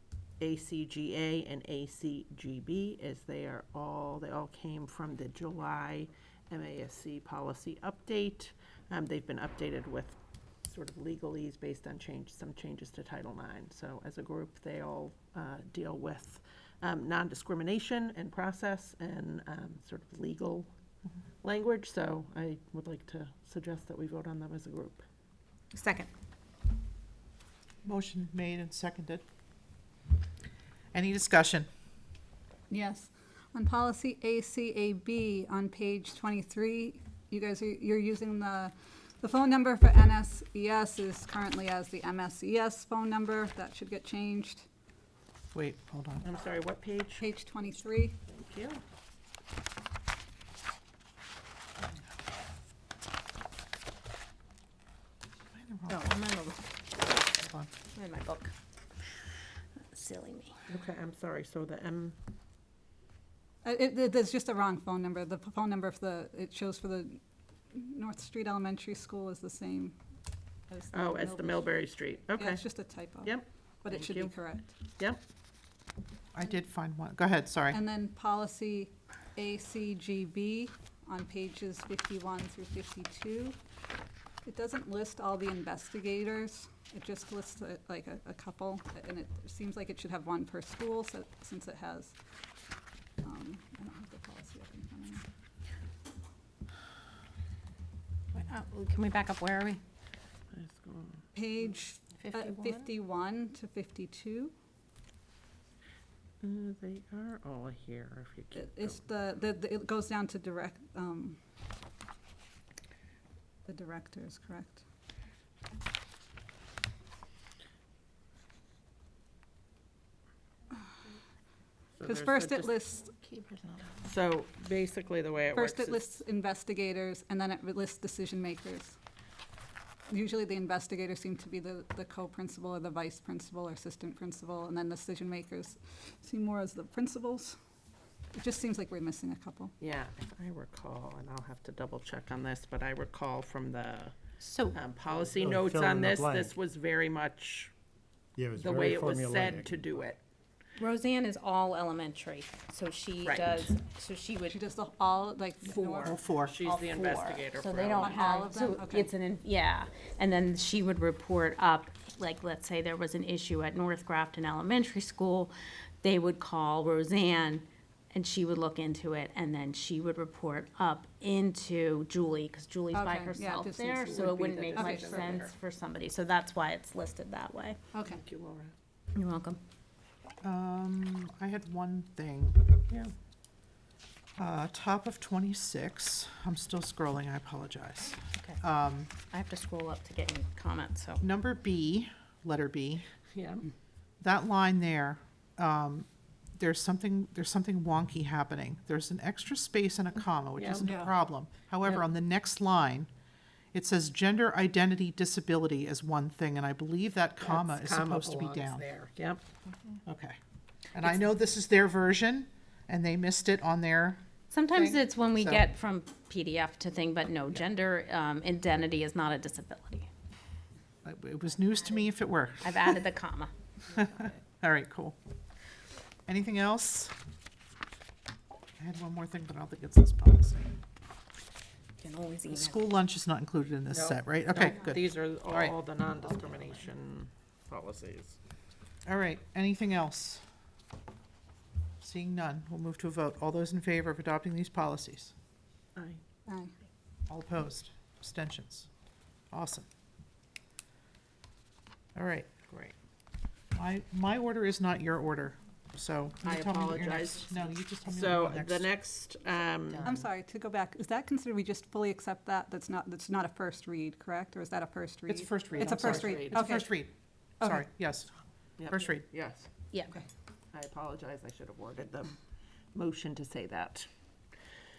ACGA, and ACGB, as they are all, they all came from the July MASC policy update. Um, They've been updated with sort of legalese based on change, some changes to Title IX. So as a group, they all uh, deal with um, non-discrimination and process and um, sort of legal language. So I would like to suggest that we vote on them as a group. Second. Motion made and seconded. Any discussion? Yes. On policy ACAB on page 23, you guys, are you're using the, the phone number for NSES is currently as the MSES phone number. That should get changed. Wait, hold on. I'm sorry, what page? Page 23. Thank you. Am I in the No, wrong- I'm in the, hold on. I'm in my book. Silly me. Okay, I'm sorry, so the M, Uh, It, it- there's just a wrong phone number. The p- phone number for the, it shows for the North Street Elementary School is the same as the. oh, as the Millbury Street, Yeah, okay. it's just a typo. Yep, But it thank should be you. correct. yep, I did find one. Go ahead, sorry. And then policy ACGB on pages 51 through 52. It doesn't list all the investigators, it just lists uh, like a- a couple, and it seems like it should have one per school, so, since it has, um, I don't have the policy up in front of me. Can we back up? Where are we? Let's go. Page uh, 51? 51 to 52. Uh, they are all here, if you It- keep going. It's the, the- the- it goes down to direct, um, the directors, correct? So Because there's the first it dis- lists Keeper's not on. So basically, the way it works First, is. it lists investigators, and then it lists decision makers. Usually, the investigators seem to be the, the co-principal or the vice principal or assistant principal, and then decision makers seem more as the principals. It just seems like we're missing a couple. Yeah, if I recall, and I'll have to double check on this, but I recall from the So, um, policy Really notes fill in on the this, blank. this was very much Yeah, it was the very way it was said formulaic. to do it. uh, Roseanne is all elementary, so she Right. does, so she would. She does the, all, like, All Oh, four. four. She's all the four. investigator So for they don't all. all have, of them? so Okay. it's an, in- yeah. And then she would report up, like, let's say there was an issue at North Grafton Elementary School. They would call Roseanne and she would look into it and then she would report up into Julie, because Julie's by Okay, yeah, herself this there, is- so would it be wouldn't the make decision much maker. sense for somebody. So that's why it's listed that way. Okay. Thank you, Laura. You're welcome. Um, I had one thing. Yeah. Uh, top of twenty-six. I'm still scrolling, I apologize. Okay. Um, I have to scroll up to get any comments, so. number B, letter B. Yeah, that line there, um, there's something, there's something wonky happening. There's an extra space and a comma, which Mm, Yeah. isn't a Yeah. problem. However, on the next line, it says gender identity disability as one thing, and I believe that comma is That's- supposed to be belongs down. There, yep. Okay. And I know this is their version, and they missed it on their, Sometimes thing, it's when we so- get from PDF to thing, but no, gender um, identity is not a disability. it was news to me if it were. I've added the comma. All right, cool. Anything else? I had one more thing, but I don't think it's this policy. You can always email. School lunch is not included in this No, set, right? Okay, Nope, good. These are right. all the non-discrimination policies. All right, anything else? Seeing none, we'll move to a vote. All those in favor of adopting these policies? Aye. Aye. All opposed? Abstentions? Awesome. All right, great. My, my order is not your order, so. you I tell me what your apologize. next- No, you just tell me So what the your next. next, um, I'm sorry, to go back, is that considered, we just fully accept that? That's not, that's not a first read, correct? Or is that a first read? It's a first read, It's I'm a sorry. first read, It's It's a okay. first read. Okay. Sorry, yes, yep, first read. yes. Yeah, I apologize, I should have worded the motion to say that.